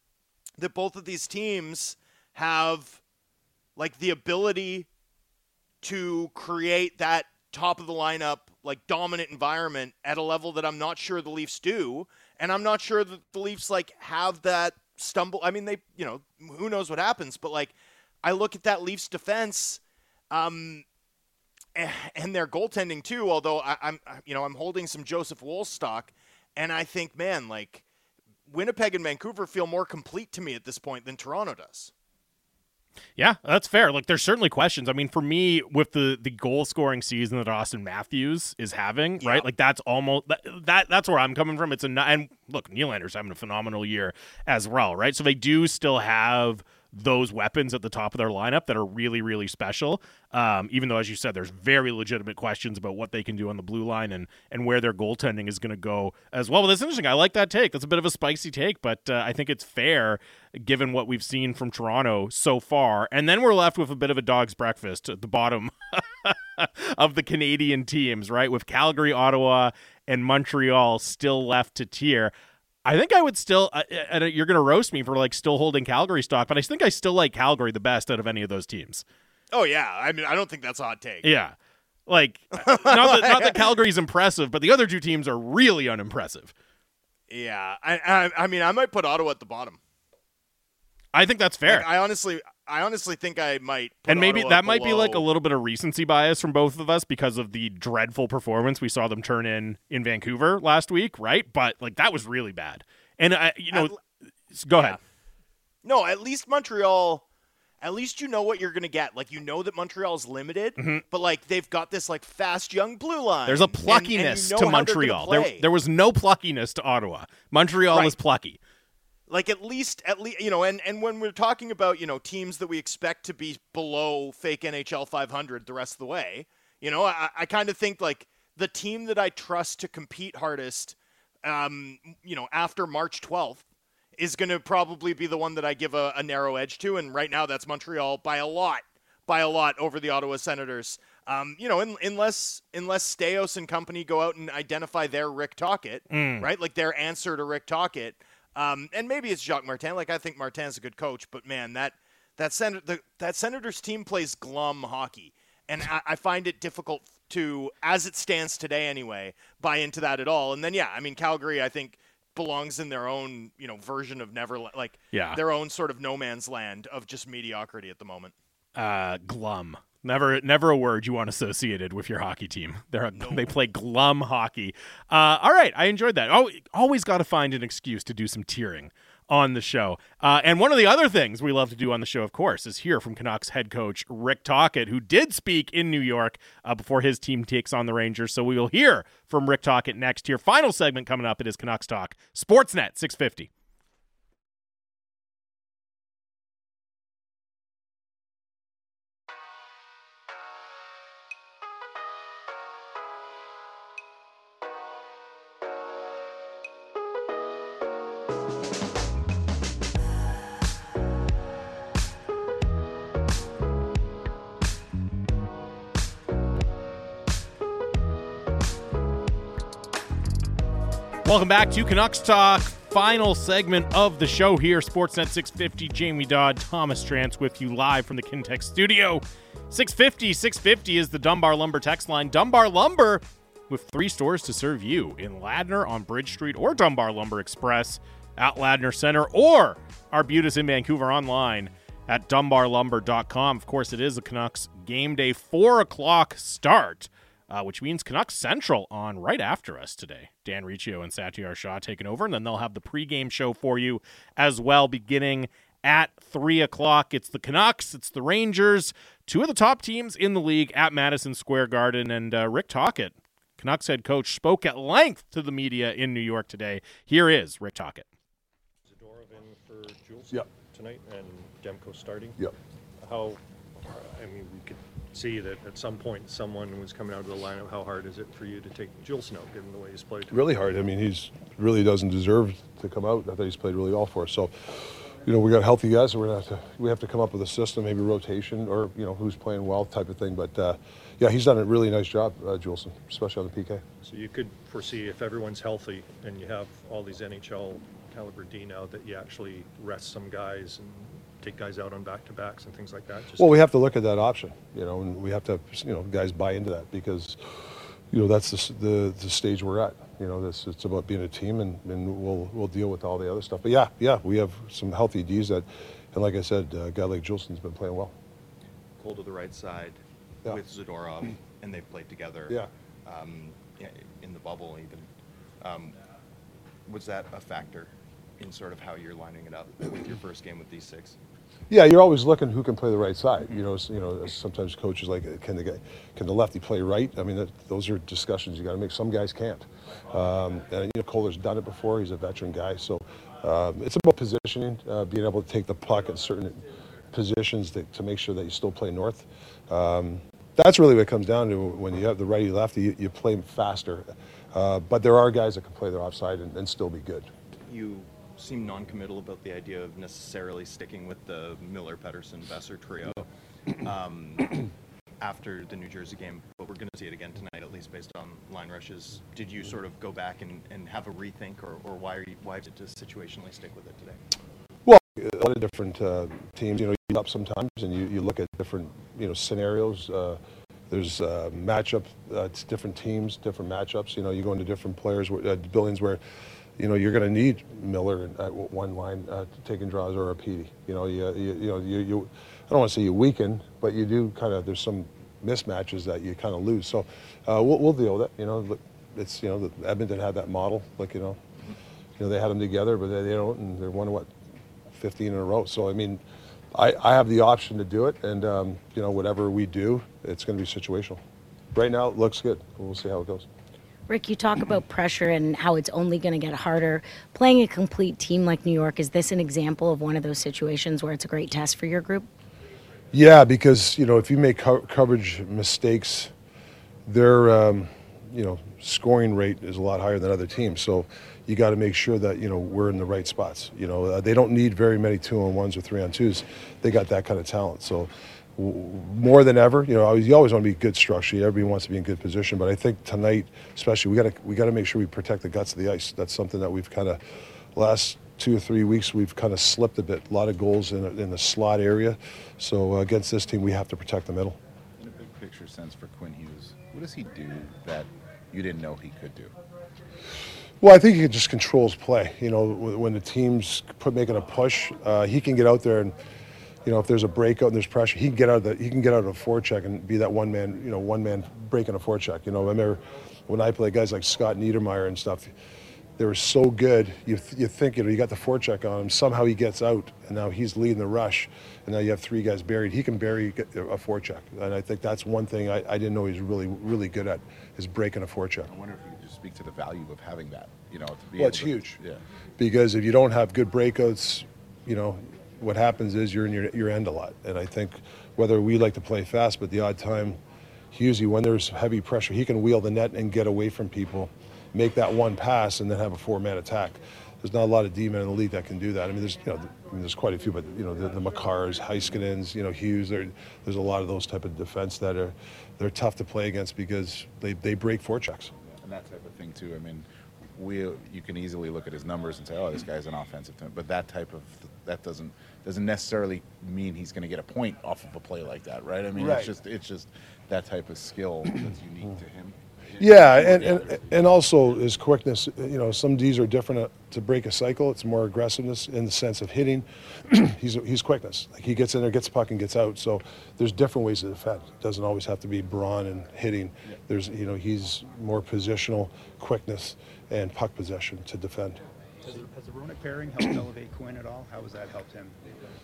that both of these teams have like the ability to create that top of the lineup like dominant environment at a level that I'm not sure the Leafs do and I'm not sure that the Leafs like have that stumble I mean they you know who knows what happens but like I look at that Leafs defense um and their goaltending too although I, I'm you know I'm holding some Joseph Woll stock and I think man like Winnipeg and Vancouver feel more complete to me at this point than Toronto does. Yeah, that's fair. Like, there's certainly questions. I mean, for me, with the the goal scoring season that Auston Matthews is having, Yeah. right? Like, that's almost that, that. That's where I'm coming from. It's a and look, Nylander's having a phenomenal year as well, right? So they do still have those weapons at the top of their lineup that are really, really special. Um, even though, as you said, there's very legitimate questions about what they can do on the blue line and and where their goaltending is going to go as well. But that's interesting. I like that take. That's a bit of a spicy take, but uh, I think it's fair given what we've seen from Toronto so far. And then we're left with a bit of a dog's breakfast at the bottom of the Canadian teams, right? With Calgary, Ottawa, and Montreal still left to tier. I think I would still, uh, uh and uh, you're going to roast me for like still holding Calgary stock, but I think I still like Calgary the best out of any of those teams. Oh yeah, I mean I don't think that's a hot take. Yeah. Like, uh, not that, not that Calgary's impressive, but the other two teams are really unimpressive. Yeah, I, I I mean I might put Ottawa at the bottom. I think that's fair. Like, I honestly I honestly think I might. And maybe Ottawa that might be like a little bit of recency bias from both of us because of the dreadful performance we saw them turn in in Vancouver last week, right? But like that was really bad. And I, you know, go ahead. No, at least Montreal. At least you know what you're gonna get. Like you know that Montreal's limited, but like they've got this like fast young blue line. Mm-hmm. There's a and- and pluckiness you know to how they're gonna Montreal. There, there was no pluckiness to Ottawa. Montreal Right. was plucky. Like at least at least you know and and when we're talking about you know teams that we expect to be below fake nhl 500 the rest of the way you know i, I kind of think like the team that i trust to compete hardest um you know after march 12th is going to probably be the one that i give a, a narrow edge to and right now that's montreal by a lot by a lot over the ottawa senators um, you know, in, unless unless Staios and company go out and identify their Rick Tocchet, right? Like their answer to Rick Tocchet, um, and maybe it's Jacques Martin. Like I think Martin's a good coach, but man, that that sen- the, that Senators team plays glum hockey, and I, I find it difficult to, as it stands today anyway, buy into that at all. And then yeah, I mean Calgary, I think belongs in their own you know version of never like Yeah. their own sort of no man's land of just mediocrity at the moment. Uh, glum. Never, never a word you want associated with your hockey team. They're they play glum hockey. Uh, all right, I enjoyed that. Oh, always got to find an excuse to do some tearing on the show. Uh, and one of the other things we love to do on the show, of course, is hear from Canucks head coach Rick Tocchet, who did speak in New York uh, before his team takes on the Rangers. So we will hear from Rick Tocchet next. Here, final segment coming up. It is Canucks Talk, Sportsnet 650. Welcome back to Canucks Talk. Final segment of the show here. Sportsnet 650. Jamie Dodd, Thomas Drance with you live from the Kintec studio. 650 650 is the Dunbar Lumber text line. Dunbar Lumber with three stores to serve you in Ladner on Bridge Street or Dunbar Lumber Express at Ladner Center or Arbutus in Vancouver online at dunbarlumber.com. Of course, it is the Canucks game day, 4 o'clock start uh, which means Canucks Central on right after us today. Dan Riccio and Satiar Shah taking over, and then they'll have the pregame show for you as well, beginning at 3 o'clock. It's the Canucks, it's the Rangers, two of the top teams in the league at Madison Square Garden, and uh, Rick Tocchet, Canucks head coach, spoke at length to the media in New York today. Here is Rick Tocchet. Zadorov in for Jules Yep. tonight and Demko starting. Yep. How, I mean, we could see that at some point someone was coming out of the lineup. How hard is it for you to take Juulsen, given the way he's played? Really hard. I mean, he's really doesn't deserve to come out. I thought he's played really well for us. So, you know, we got healthy guys, so we're gonna have to we have to come up with a system, maybe rotation or you know who's playing well type of thing. But uh, yeah, he's done a really nice job, uh, Juulsen, especially on the PK. So you could foresee if everyone's healthy and you have all these NHL caliber D now that you actually rest some guys and take guys out on back to backs and things like that. Just Well, we have to look at that option, you know, and we have to you know guys buy into that because you know that's the the, the stage we're at. You know, this it's about being a team, and, and we'll we'll deal with all the other stuff. But yeah, yeah, we have some healthy D's that, and like I said, uh, a guy like Juulsen's been playing well. Cole to the right side Yeah. with Zadorov, and they've played together. Yeah. Um, in the bubble, even. Um, was that a factor in sort of how you're lining it up with your first game with these six? Yeah, you're always looking who can play the right side. You know, you know. Sometimes coaches like, can the guy, can the lefty play right? I mean, that, those are discussions you got to make. Some guys can't. Um, and you know, Kohler's done it before. He's a veteran guy, so um, it's about positioning, uh, being able to take the puck at certain positions to, to make sure that you still play north. Um, that's really what it comes down to when you have the righty lefty. You, you play faster, uh, but there are guys that can play the offside and, and still be good. You seem non-committal about the idea of necessarily sticking with the Miller, Pettersson, Boeser trio um, after the New Jersey game, but we're going to see it again tonight, at least based on line rushes. Did you sort of go back and, and have a rethink, or, or why are you, why did you situationally stick with it today? Well, a lot of different uh, teams, you know, you up sometimes and you, you look at different, you know, scenarios. Uh, there's uh, matchup, uh, it's different teams, different matchups. You know, you go into different players, where- uh, buildings where, you know, you're going to need Miller at one line uh, taking draws or a PD. You know, you, you, you know, you, you, I don't want to say you weaken, but you do kind of, there's some mismatches that you kind of lose. So uh, we'll, we'll deal with it. You know, it's, you know, Edmonton had that model, like, you know, you know, they had them together, but they, they don't, and they're one, what, 15 in a row. So, I mean, I, I have the option to do it, and, um, you know, whatever we do, it's going to be situational. Right now, it looks good. We'll see how it goes. Rick, you talk about pressure and how it's only going to get harder. Playing a complete team like New York, is this an example of one of those situations where it's a great test for your group? Yeah, because you know if you make co- coverage mistakes, their um, you know scoring rate is a lot higher than other teams. So you got to make sure that you know we're in the right spots. You know uh, they don't need very many two on ones or three on twos. They got that kind of talent. So more than ever, you know always, you always want to be good structure. Everybody wants to be in good position. But I think tonight, especially, we got to we got to make sure we protect the guts of the ice. That's something that we've kind of last two or three weeks we've kind of slipped a bit. A lot of goals in, in the slot area. So uh, against this team, we have to protect the middle. In a big picture sense for Quinn Hughes, what does he do that you didn't know he could do? Well, I think he just controls play. You know, when the team's put making a push, uh, he can get out there and, you know, if there's a breakout and there's pressure, he can get out of the he can get out of a forecheck and be that one man, you know, one man breaking a forecheck. You know, I remember when I played guys like Scott Niedermayer and stuff. They were so good. You, th- you think you know you got the forecheck on him. Somehow he gets out, and now he's leading the rush. And now you have three guys buried. He can bury a forecheck, and I think that's one thing I, I didn't know he was really really good at is breaking a forecheck. I wonder if you could just speak to the value of having that. You know, to be Well, it's to- huge. Yeah. because if you don't have good breakouts, you know, what happens is you're in your, your end a lot. And I think whether we like to play fast, but the odd time, Hughesy, when there's heavy pressure, he can wheel the net and get away from people, make that one pass, and then have a four-man attack. There's not a lot of D-men in the league that can do that. I mean, there's you know, I mean, there's quite a few, but you know, the, the Makars, Heiskanens, you know, Hughes. There, there's a lot of those type of defense that are they're tough to play against because they, they break forechecks. And that type of thing too. I mean, we you can easily look at his numbers and say, oh, this guy's an offensive team. But that type of that doesn't doesn't necessarily mean he's going to get a point off of a play like that, right? I mean, Right. it's just it's just that type of skill that's unique to him. Yeah, and, and and also his quickness. You know, some D's are different uh, to break a cycle. It's more aggressiveness in the sense of hitting. he's he's quickness. Like he gets in there, gets the puck, and gets out. So there's different ways to defend. It doesn't always have to be brawn and hitting. There's you know he's more positional, quickness, and puck possession to defend. Has the, has the Hronek pairing helped elevate Quinn at all? How has that helped him?